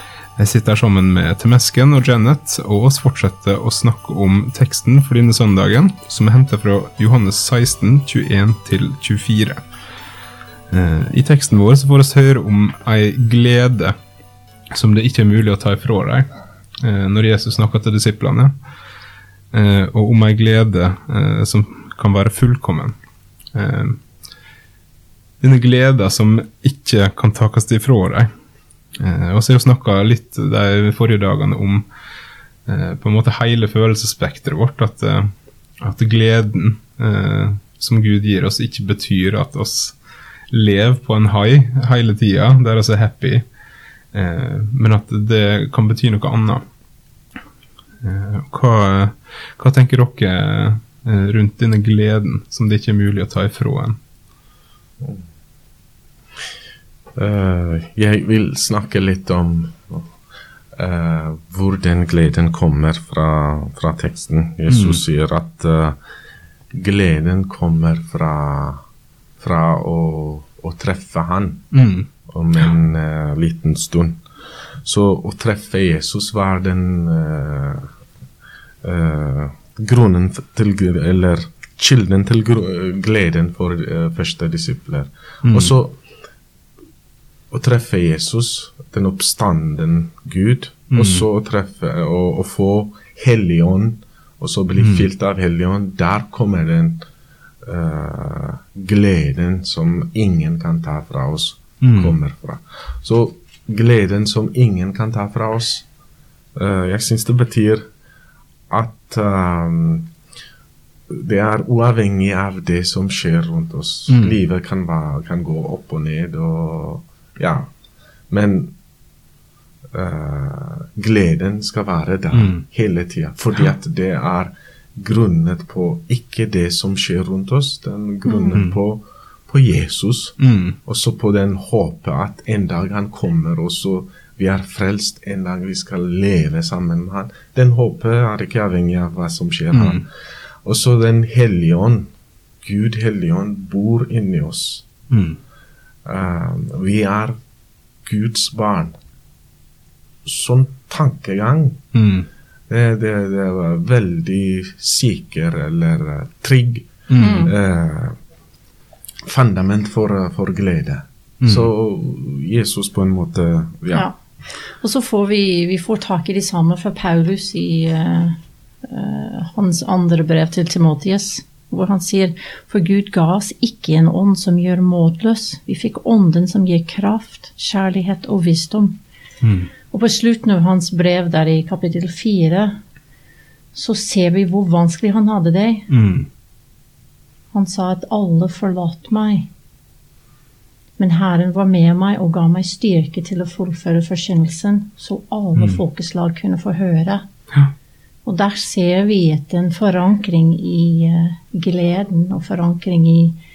Jeg sitter her sammen med Temesken og Janet, og oss fortsetter å snakke om teksten for denne søndagen, som er hentet fra Johannes 16, 21-24. Eh, I teksten vår så får vi høre om ei glede som det ikke er mulig å ta ifra deg, eh, når Jesus snakker til disiplene, eh, og om ei glede som kan være fullkommen. Denne gleda som ikke kan takes ifra deg. Eh, og så har vi snakka litt de forrige dagene om eh, på en måte hele følelsesspekteret vårt. At, eh, at gleden eh, som Gud gir oss, ikke betyr at oss lever på en hai hele tida, der vi er happy, eh, men at det kan bety noe annet. Eh, hva, hva, tenker dere rundt denne gleden som det ikke er mulig å ta ifra en? Uh, jeg vil snakke litt om uh, hvor den gleden kommer fra, fra teksten. Jesus mm. sier at uh, gleden kommer fra, fra å, å, treffe han mm. om en liten stund. Så å treffe Jesus var den grunnen til Eller kilden til gleden for første disipler. Mm. Og så å treffe Jesus, den oppstanden Gud, mm. og så treffe og, og få Helligånd, og så bli mm. fylt av Helligånd, der kommer den uh, gleden som ingen kan ta fra oss, mm. kommer fra. Så gleden som ingen kan ta fra oss, uh, jeg syns det betyr at um, det er uavhengig av det som skjer rundt oss. Mm. Livet kan, være, kan, gå opp og ned. og ja. Men uh, gleden skal være der mm. hele tida. Fordi at det er grunnet på ikke det som skjer rundt oss, den grunnet mm. på, på Jesus. Mm. så på den håpet at en dag han kommer, og så vi er frelst en dag vi skal leve sammen med han. Den håpet er ikke avhengig av hva som skjer mm. han. Og så Den hellige ånd, Gud hellige ånd, bor inni oss. Mm. Uh, vi er Guds barn. Sånn tankegang mm. det, det, det, var veldig sikker eller uh, trygg mm. uh, fundament for, for glede. Mm. Så Jesus på en måte Ja. ja. Og så får vi, vi får tak i de samme fra Paulus i hans andre brev til Timotius hvor han sier for Gud ga oss ikke en ånd som gjør måtløs. Vi fikk ånden som gir kraft, kjærlighet og visdom. Mm. Og på slutten av hans brev der i kapittel fire så ser vi hvor vanskelig han hadde det. Mm. Han sa at alle forlater meg. Men Herren var med meg og ga meg styrke til å fullføre forkynnelsen, så alle mm. folkeslag kunne få høre. Ja. Og der ser vi en forankring i uh, gleden og forankring i,